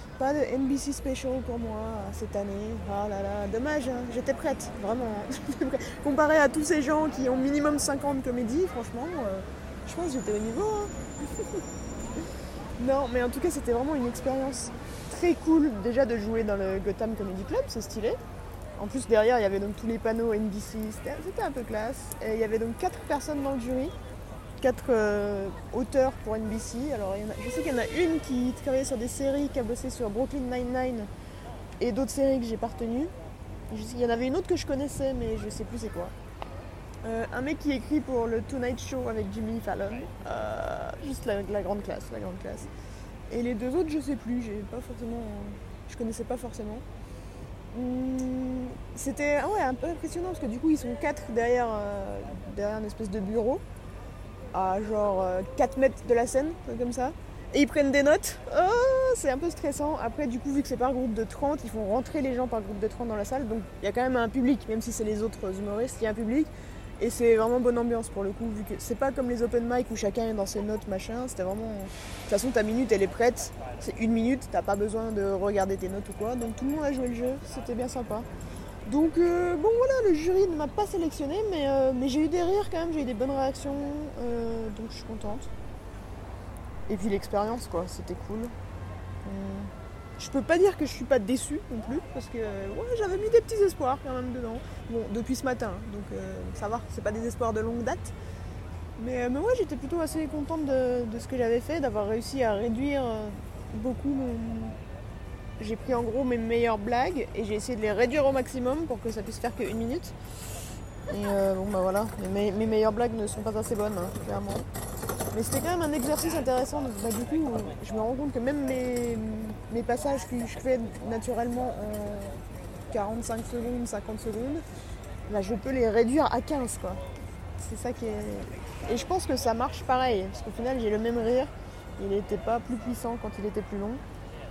Pas de NBC Special pour moi euh, cette année. Ah là là, dommage, hein, j'étais prête, vraiment. hein, j'étais prête. Comparé à tous ces gens qui ont minimum 50 comédies, franchement, euh, je pense que j'étais au niveau. hein. non, mais en tout cas, c'était vraiment une expérience très cool déjà de jouer dans le Gotham Comedy Club, c'est stylé. En plus, derrière, il y avait donc tous les panneaux NBC, c'était c'était un peu classe. Et il y avait donc quatre personnes dans le jury, quatre euh, auteurs pour NBC. Alors, il y en a- je sais qu'il y en a une qui travaillait sur des séries, qui a bossé sur Brooklyn Nine-Nine et d'autres séries que j'ai pas retenues. Je sais- Il y en avait une autre que je connaissais, mais je sais plus c'est quoi. Euh, un mec qui écrit pour le Tonight Show avec Jimmy Fallon. Euh, juste la, la grande classe, la grande classe. Et les deux autres, je sais plus, j'ai pas forcément. Je connaissais pas forcément. Hum, C'était ah ouais, un peu impressionnant parce que du coup, ils sont quatre derrière, euh, derrière une espèce de bureau, à genre euh, 4 mètres de la scène, un truc comme ça. Et ils prennent des notes. Oh, c'est un peu stressant. Après, du coup, vu que c'est par groupe de 30, ils font rentrer les gens par groupe de 30 dans la salle. Donc, il y a quand même un public, même si c'est les autres humoristes, il y a un public. Et c'est vraiment bonne ambiance pour le coup, vu que c'est pas comme les open mic où chacun est dans ses notes, machin. C'était vraiment. De toute façon, ta minute, elle est prête. C'est une minute, t'as pas besoin de regarder tes notes ou quoi. Donc tout le monde a joué le jeu, c'était bien sympa. Donc euh, bon voilà, le jury ne m'a pas sélectionné, mais, euh, mais j'ai eu des rires quand même, j'ai eu des bonnes réactions, euh, donc je suis contente. Et puis l'expérience quoi, c'était cool. Hum, Je peux pas dire que je suis pas déçue non plus, parce que ouais, j'avais mis des petits espoirs quand même dedans. Bon, depuis ce matin, donc euh, ça va, c'est pas des espoirs de longue date. Mais, euh, mais ouais, j'étais plutôt assez contente de, de ce que j'avais fait, d'avoir réussi à réduire euh, beaucoup mon. J'ai pris en gros mes meilleures blagues et j'ai essayé de les réduire au maximum pour que ça puisse faire qu'une minute. Et euh, bon, bah voilà, mes, mes meilleures blagues ne sont pas assez bonnes, hein, clairement. Mais c'était quand même un exercice intéressant, donc, bah, du coup, je me rends compte que même mes, mes passages que je fais naturellement en 45 secondes, 50 secondes, bah, je peux les réduire à 15 quoi. C'est ça qui est. Et je pense que ça marche pareil, parce qu'au final j'ai le même rire. Il n'était pas plus puissant quand il était plus long.